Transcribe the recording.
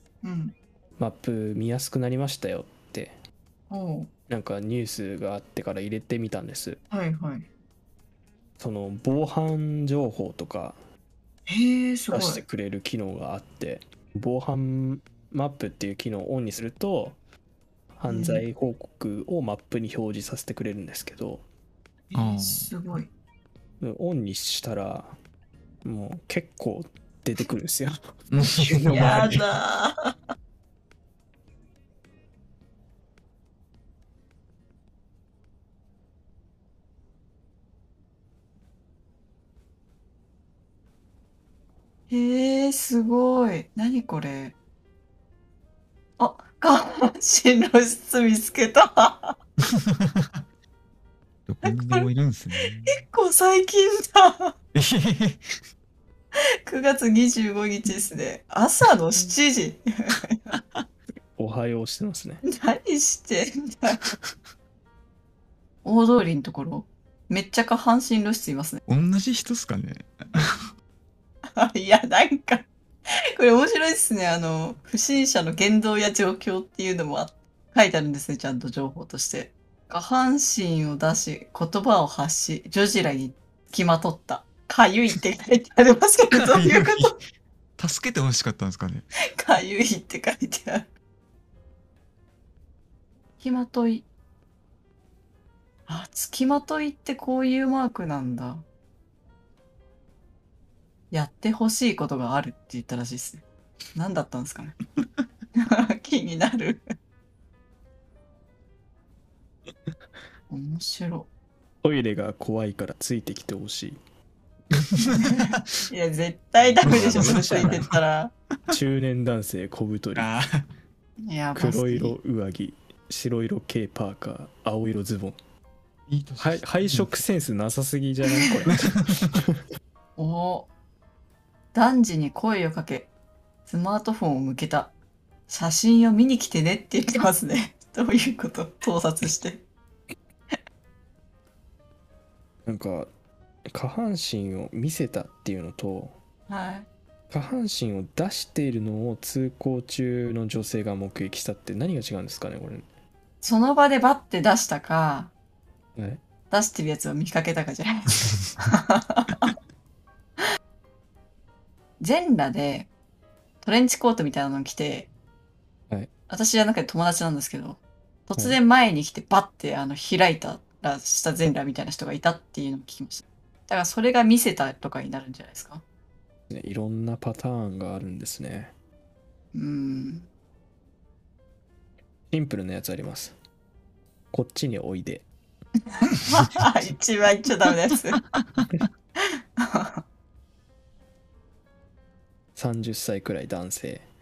うん。マップ見やすくなりましたよっておうなんかニュースがあってから入れてみたんですはいはい。その防犯情報とかへえ、すごい出。してくれる機能があって防犯マップっていう機能をオンにすると犯罪報告をマップに表示させてくれるんですけど、えーすごい。オンにしたらもう結構出てくるんですようん家のや周りだー。へえ、すごい。何これ。あ、か、進路室見つけた。どこにでもいるんですね。結構最近だ。えへへへ9月25日ですね。朝の7時。おはようしてますね何してんだよ大通りのところめっちゃ下半身露出いますね。 同じ人っすかねいや、なんか、これ面白いですね。あの、不審者の言動や状況っていうのもあ書いてあるんですね。ちゃんと情報として。下半身を出し、言葉を発し、女児らに付きまとった。かゆいって書いてありますけど、どういうことと助けてほしかったんです かねかゆいって書いてある。つきまとい。あ、つきまといってこういうマークなんだ。やってほしいことがあるって言ったらしいですね。何だったんですかね。 気になる。面白トイレが怖いからついてきてほしい。いや、絶対ダメでしょ、それついてったら。い中年男性小太りああ。いや、バス黒色上着白色系パーカー青色ズボンいい年はい配色センスなさすぎじゃないこれおお男児に声をかけスマートフォンを向けた写真を見に来てねって言ってます ねどういうこと盗撮して なんか下半身を見せたっていうのとはい下半身を出しているのを通行中の女性が目撃したって何が違うんですかねこれ、その場でバッて出したかはい、出してるやつを見かけたかじゃないですか全裸でトレンチコートみたいなの着て、はい私じゃなくて友達なんですけど突然前に来てバッてあの開いたらした全裸みたいな人がいたっていうのを聞きましただからそれが見せたとかになるんじゃないですかねいろんなパターンがあるんですねうーんシンプルなやつありますこっちにおいでまあ 一番言っちゃダメなやつ30歳くらい男性